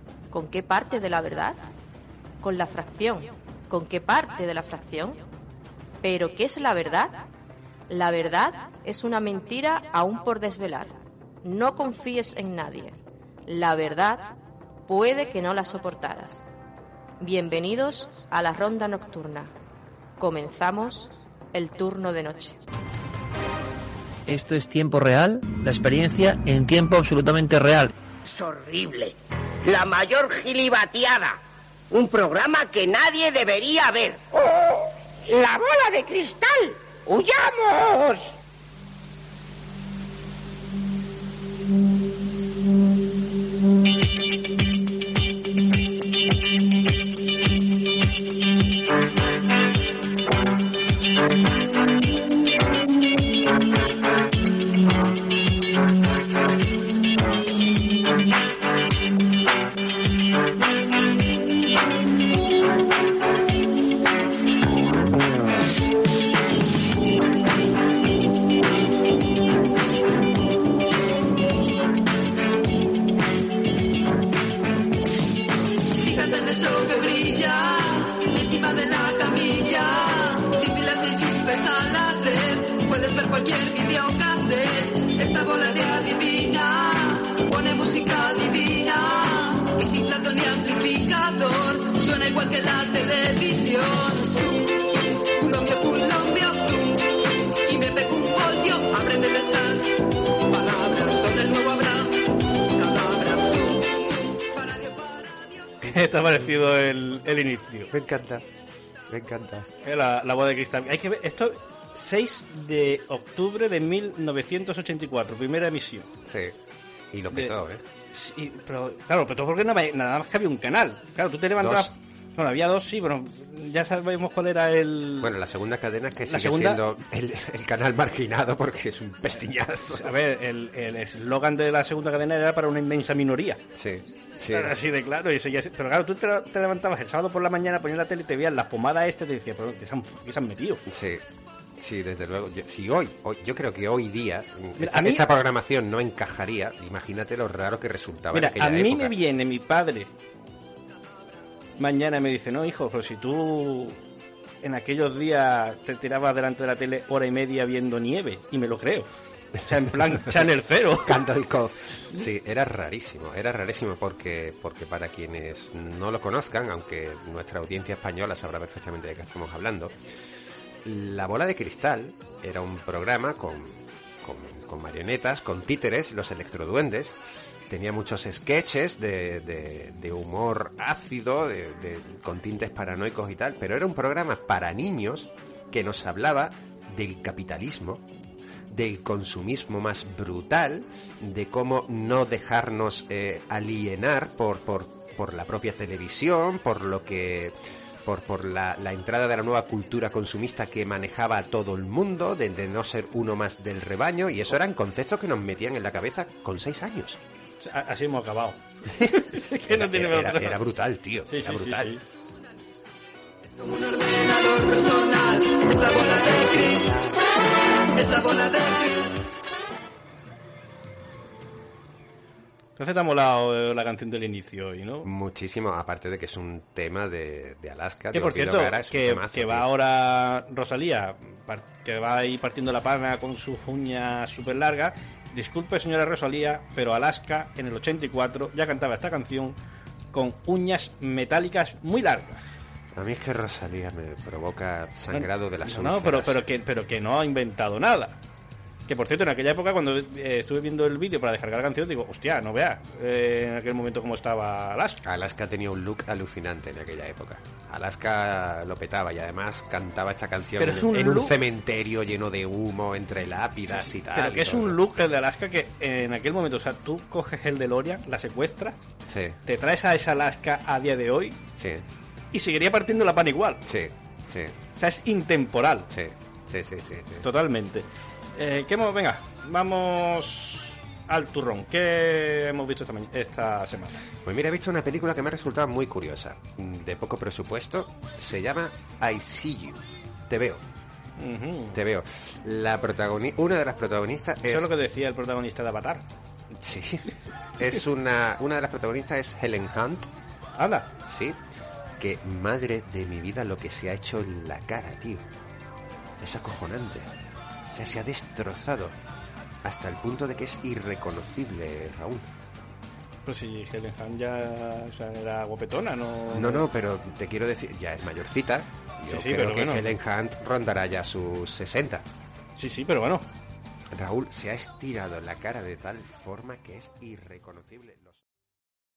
¿Con qué parte de la verdad? Con la fracción. ¿Con qué parte de la fracción? ¿Pero qué es la verdad? La verdad es una mentira aún por desvelar. No confíes en nadie. La verdad puede que no la soportaras. Bienvenidos a la ronda nocturna. Comenzamos el turno de noche. Esto es tiempo real, la experiencia en tiempo absolutamente real. Es horrible. La mayor gilibateada. Un programa que nadie debería ver. ¡Oh! ¡La bola de cristal! ¡Huyamos! Enchufes a la red, puedes ver cualquier videocassette. Esta bola de adivina pone música divina. Y sin plato ni amplificador, suena igual que la televisión. Colombia, Colombia, y me pego un voltio, aprende de estas palabras sobre el nuevo Abraham. Cadabra, paradio. ¿Qué te ha parecido el, el inicio? Me encanta. Me encanta. La, la boda de cristal. Hay que ver, esto 6 de octubre de 1984, primera emisión. Sí. Y lo De- petó, ¿eh? Sí, pero claro, pero porque no nada más que había un canal. Claro, tú te levantabas. Dos. Bueno, había dos, sí, bueno, ya sabemos cuál era el. Bueno, la segunda cadena es que sigue segunda- siendo el, el canal marginado porque es un pestiñazo. A ver, el el eslogan de la segunda cadena era para una inmensa minoría. Sí, sí. Así de claro, y seguía así. Pero claro, tú te, te levantabas el sábado por la mañana, ponías la tele y te veías la fumada este, y te decía, pero que se han, que se han metido. Sí, sí, desde luego. Yo, si hoy, hoy, yo creo que hoy día esta, mí- esta programación no encajaría, imagínate lo raro que resultaba Mira, en aquella a mí época. me viene mi padre mañana me dice, no, hijo, pero si tú en aquellos días te tirabas delante de la tele hora y media viendo nieve, y me lo creo. O sea, en plan Channel Cero. Cove. Sí, era rarísimo, era rarísimo porque, porque para quienes no lo conozcan, aunque nuestra audiencia española sabrá perfectamente de qué estamos hablando, La Bola de Cristal era un programa con, con, con marionetas, con títeres, los electroduendes, tenía muchos sketches de, de- de humor ácido, de- con tintes paranoicos y tal, pero era un programa para niños que nos hablaba del capitalismo, del consumismo más brutal, de cómo no dejarnos eh, alienar por, por, la propia televisión, por lo que por, la, la entrada de la nueva cultura consumista que manejaba a todo el mundo, de no ser uno más del rebaño, y eso eran conceptos que nos metían en la cabeza con seis años. Así hemos acabado. que no Era, tiene era- otra. era brutal, tío. Sí, era sí, sí, brutal. sí. Como un ordenador personal, es la bola de Chris, es la bola de Chris. Entonces te ha molado la canción del inicio hoy, ¿no? Muchísimo, aparte de que es un tema de, de Alaska. Que por cierto, es que, temazo, que va ahora Rosalía, que va ahí partiendo la pana con sus uñas súper largas. Disculpe, señora Rosalía, pero Alaska en el 84 ya cantaba esta canción con uñas metálicas muy largas. A mí es que Rosalía me provoca sangrado de las No, no, pero, pero, que, pero que no ha inventado nada. Que por cierto, en aquella época, cuando eh, estuve viendo el vídeo para descargar la canción, digo, hostia, no veas eh, en aquel momento cómo estaba Alaska. Alaska tenía un look alucinante en aquella época. Alaska lo petaba y además cantaba esta canción Pero en, es un en un look- cementerio lleno de humo, entre lápidas y tal. Pero que es un look el de Alaska que en aquel momento, o sea, tú coges el DeLorean, la secuestras, Sí, te traes a esa Alaska a día de hoy sí, y seguiría partiendo la pan igual. sí, sí, O sea, es intemporal, sí, sí, sí, sí, sí. totalmente. Eh, ¿qué hemos? Venga, vamos al turrón. ¿Qué hemos visto esta, ma- esta semana? Pues mira, he visto una película que me ha resultado muy curiosa, de poco presupuesto. Se llama I See You. Te veo, te veo. La protagoni una de las protagonistas Eso es... es lo que decía el protagonista de Avatar. Sí. es una, una de las protagonistas es Helen Hunt, ¡Hala! sí, que madre de mi vida lo que se ha hecho en la cara, tío. Es acojonante. O sea, se ha destrozado hasta el punto de que es irreconocible, Raúl. Pues si Helen Hunt ya o sea, era guapetona, ¿no? No, no, pero te quiero decir, ya es mayorcita. Yo Sí, sí, creo pero que bueno. Helen Hunt rondará ya sus 60. Sí, sí, pero bueno. Raúl se ha estirado la cara de tal forma que es irreconocible. Los-